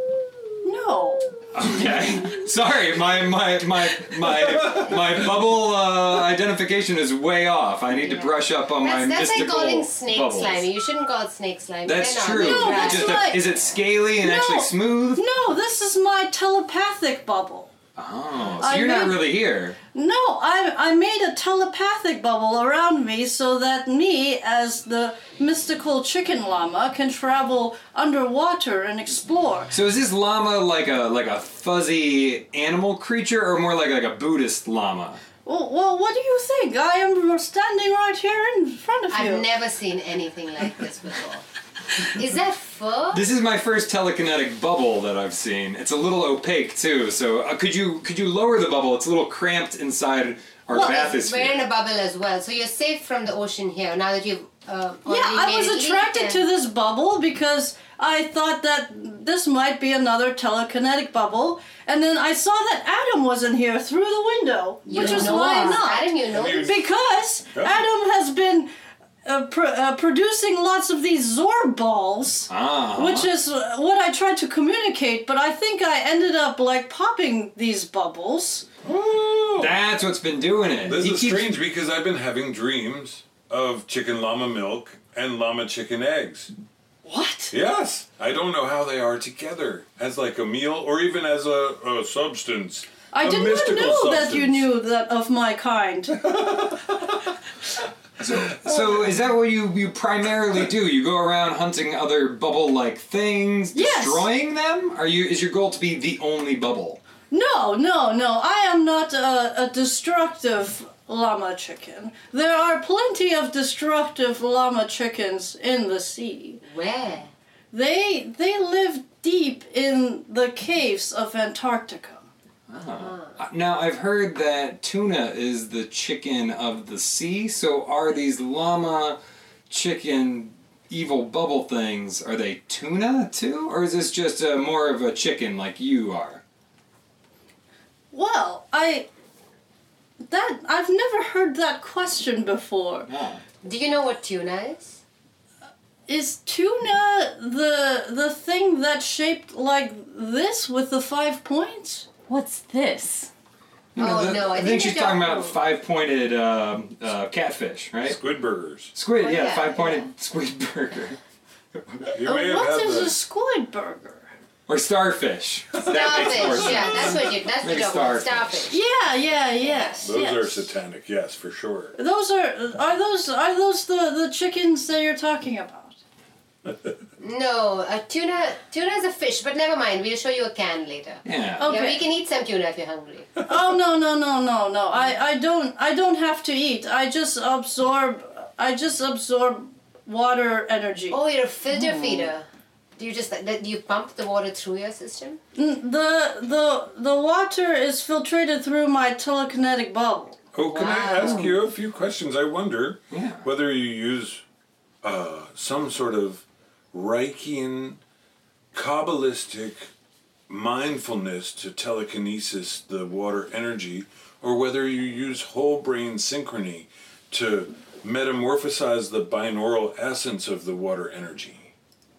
No. Okay. Sorry, my my my my my bubble uh, identification is way off. I need to brush up on my That's, that's like mystical calling snake bubbles. slimy. You shouldn't call it snake slimy. That's They're not true. really dry. No, that's It's just a- right. is it scaly and No. actually smooth? No, this is my telepathic bubble. Oh, so I you're not mean- really here. No, I, I made a telepathic bubble around me so that me, as the mystical chicken llama, can travel underwater and explore. So is this llama like a like a fuzzy animal creature or more like like a Buddhist llama? Well, well what do you think? I am standing right here in front of you. I've never seen anything like this before. Is that fur? This is my first telekinetic bubble that I've seen. It's a little opaque too. So uh, could you could you lower the bubble? It's a little cramped inside our Well, bathysphere. Oh, We're in a bubble as well, so you're safe from the ocean here. Now that you've uh, yeah, already I made it was attracted leak to and- this bubble because I thought that this might be another telekinetic bubble, and then I saw that Adam wasn't here through the window, which is know why us. I'm not. Adam, you know us. Because Adam has been uh, pr- uh, producing lots of these Zorb balls, Ah. Uh-huh. which is uh, what I tried to communicate, but I think I ended up like popping these bubbles. That's what's been doing it. This He is keeps- strange because I've been having dreams of chicken llama milk and llama chicken eggs. What? Yes, I don't know how they are together as like a meal or even as a, a substance. I A did not mystical know that you substance. knew that of my kind. So is that what you you primarily do? You go around hunting other bubble-like things, Yes. destroying them? Are you is your goal to be the only bubble? No, no, no. I am not a, a destructive llama chicken. There are plenty of destructive llama chickens in the sea. Where? They they live deep in the caves of Antarctica. Uh, Now I've heard that tuna is the chicken of the sea. So are these llama chicken evil bubble things? Are they tuna too, or is this just a, more of a chicken like you are? Well, I that I've never heard that question before. Ah. Do you know what tuna is? Is tuna the the thing that's shaped like this with the five points? What's this? Oh, the- no, I I think, think she's they talking don't. about five-pointed um uh, catfish, right? Squid burgers. Squid, Oh, yeah, yeah, five pointed squid burger. You Or may have what had Uh, is that. a squid burger? Or starfish. That makes more Starfish. sense. Yeah, that's what you. That's what Maybe you're about. starfish. Starfish. Yeah, yeah, yes. Those yes. are satanic, yes, for sure. Those are are those are those the the chickens that you're talking about? No, a tuna. Tuna is a fish, but never mind. We'll show you a can later. Yeah. Okay. Yeah, we can eat some tuna if you're hungry. Oh no no no no no! I I don't I don't have to eat. I just absorb I just absorb water energy. Oh, you're a filter Hmm. feeder. Do you just that- do you pump the water through your system? N- The the the water is filtrated through my telekinetic bubble. Oh, can I ask you a few questions? I wonder Yeah. whether you use uh, some sort of Reikian, Kabbalistic mindfulness to telekinesis the water energy, or whether you use whole brain synchrony to metamorphosize the binaural essence of the water energy.